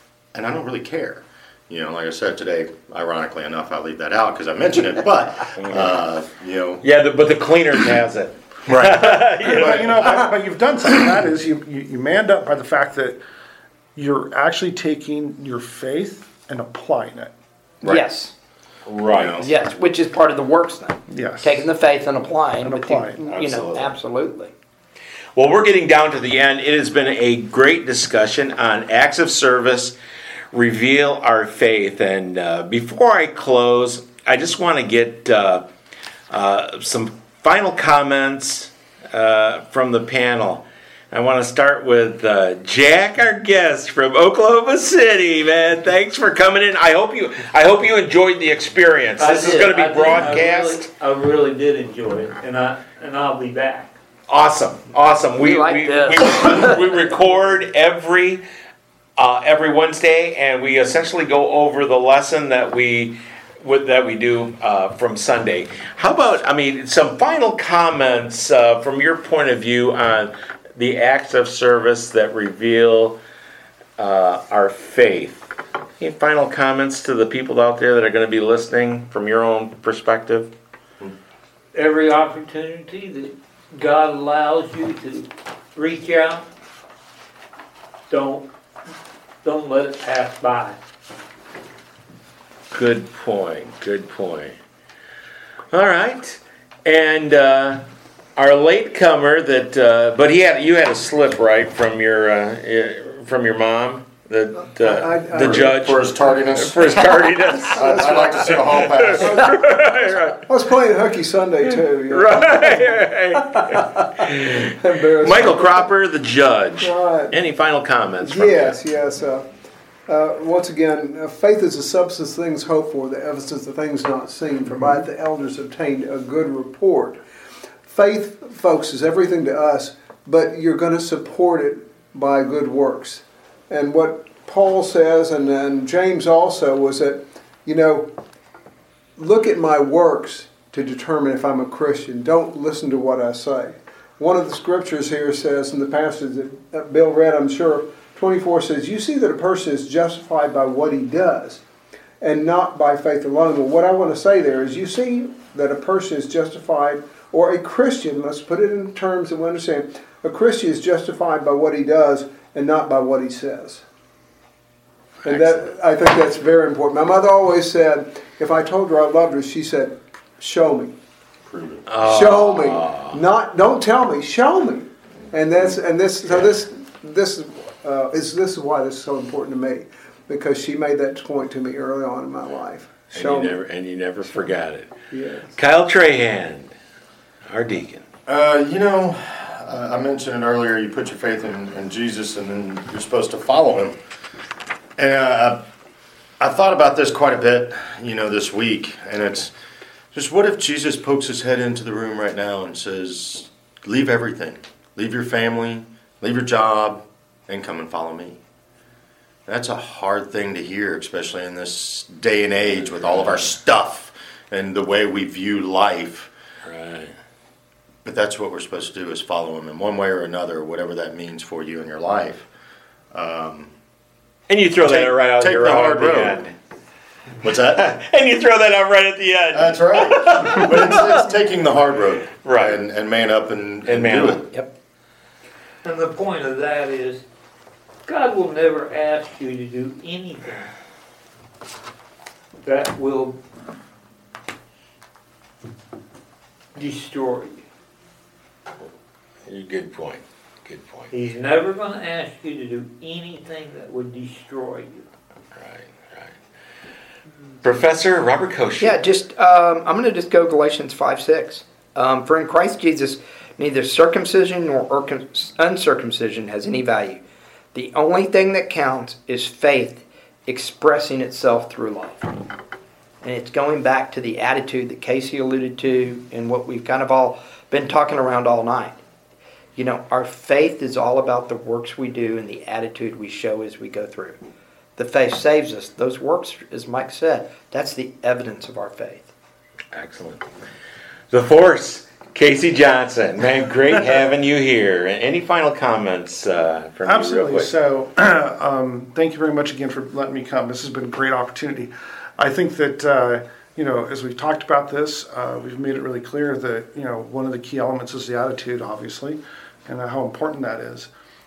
And I don't really care. You know, like I said today, ironically enough, I leave that out because I mentioned it, but, uh, you know, Yeah, the, but the cleaner has it. Right. But, you know, but, but you've done something. That is, you, you, you manned up by the fact that you're actually taking your faith and applying it. Right. Yes, Right. yes, which is part of the works thing. Yes. Taking the faith and applying. And with the- applying, You know, absolutely. absolutely. Well, we're getting down to the end. It has been a great discussion on acts of service, reveal our faith. And uh, before I close, I just want to get uh, uh, some final comments uh, from the panel. I want to start with uh, Jack, our guest from Oklahoma City. Man, thanks for coming in. I hope you, I hope you enjoyed the experience. I This is going to be I broadcast. I really, I really did enjoy it, and I and I'll be back. Awesome, awesome. We We like we, this. we, we record every uh, every Wednesday, and we essentially go over the lesson that we with, that we do uh, from Sunday. How about I mean some final comments uh, from your point of view on the acts of service that reveal uh, our faith. Any final comments to the people out there that are going to be listening from your own perspective? Every opportunity that God allows you to reach out, don't don't let it pass by. Good point. Good point. All right, and uh, our latecomer that, uh, but he had you had a slip right from your uh, eh, from your mom, the the, I- I- the judge For his tardiness. for his tardiness. I'd, I'd like to see a hall pass. right, I was playing hooky Sunday too. You know, right. embarrassing. Michael Cropper, the judge. Right. Any final comments? From Yes, yes. Uh, uh, once again, uh, faith is the substance of things hoped for, the evidence of things not seen. It the elders obtained a good report. Faith, folks, is everything to us, but you're going to support it by good works. And what Paul says, and, and James also, was that, you know, look at my works to determine if I'm a Christian. Don't listen to what I say. One of the scriptures here says, in the passage that Bill read, I'm sure, 24 says, You see that a person is justified by what he does and not by faith alone. Well, what I want to say there is, you see that a person is justified, or a Christian, let's put it in terms that we understand, a Christian is justified by what he does and not by what he says. And that I think that's very important. My mother always said, if I told her I loved her, she said, "Show me, show me, not don't tell me, show me." And that's and this so this this uh, is this is why this is so important to me because she made that point to me early on in my life. Show And you me, never and you never forgot it. yes. Kyle Trahan, our deacon. Uh, you know, uh, I mentioned it earlier. You put your faith in, in Jesus, and then you're supposed to follow him. And uh, I thought about this quite a bit, you know, this week. And it's just what if Jesus pokes his head into the room right now and says, "Leave everything, leave your family, leave your job, and come and follow me." That's a hard thing to hear, especially in this day and age with all of our stuff and the way we view life. Right. But that's what we're supposed to do is follow him in one way or another, whatever that means for you in your life. Um, And you throw Take- that right out take your the right hard at the road. end. what's that? And you throw that out right at the end. that's right. But it's, it's taking the hard road, Right. And, and man up and, and man, do it. yep. And the point of that is, God will never ask you to do anything that will destroy you. Good point. Good point. He's never going to ask you to do anything that would destroy you. Right, right. Professor Robert Kosher. Yeah, just um, I'm going to just go Galatians five six. Um, For in Christ Jesus, neither circumcision nor uncircumcision has any value. The only thing that counts is faith expressing itself through life. And it's going back to the attitude that Casey alluded to and what we've kind of all been talking around all night. You know, our faith is all about the works we do and the attitude we show as we go through. The faith saves us. Those works, as Mike said, that's the evidence of our faith. Excellent. The Force, Casey Johnson. Man, great having you here. Any final comments uh, from you? Absolutely. So, um, thank you very much again for letting me come. This has been a great opportunity. I think that uh, you know, as we've talked about this, uh, we've made it really clear that you know one of the key elements is the attitude, obviously, and how important that is.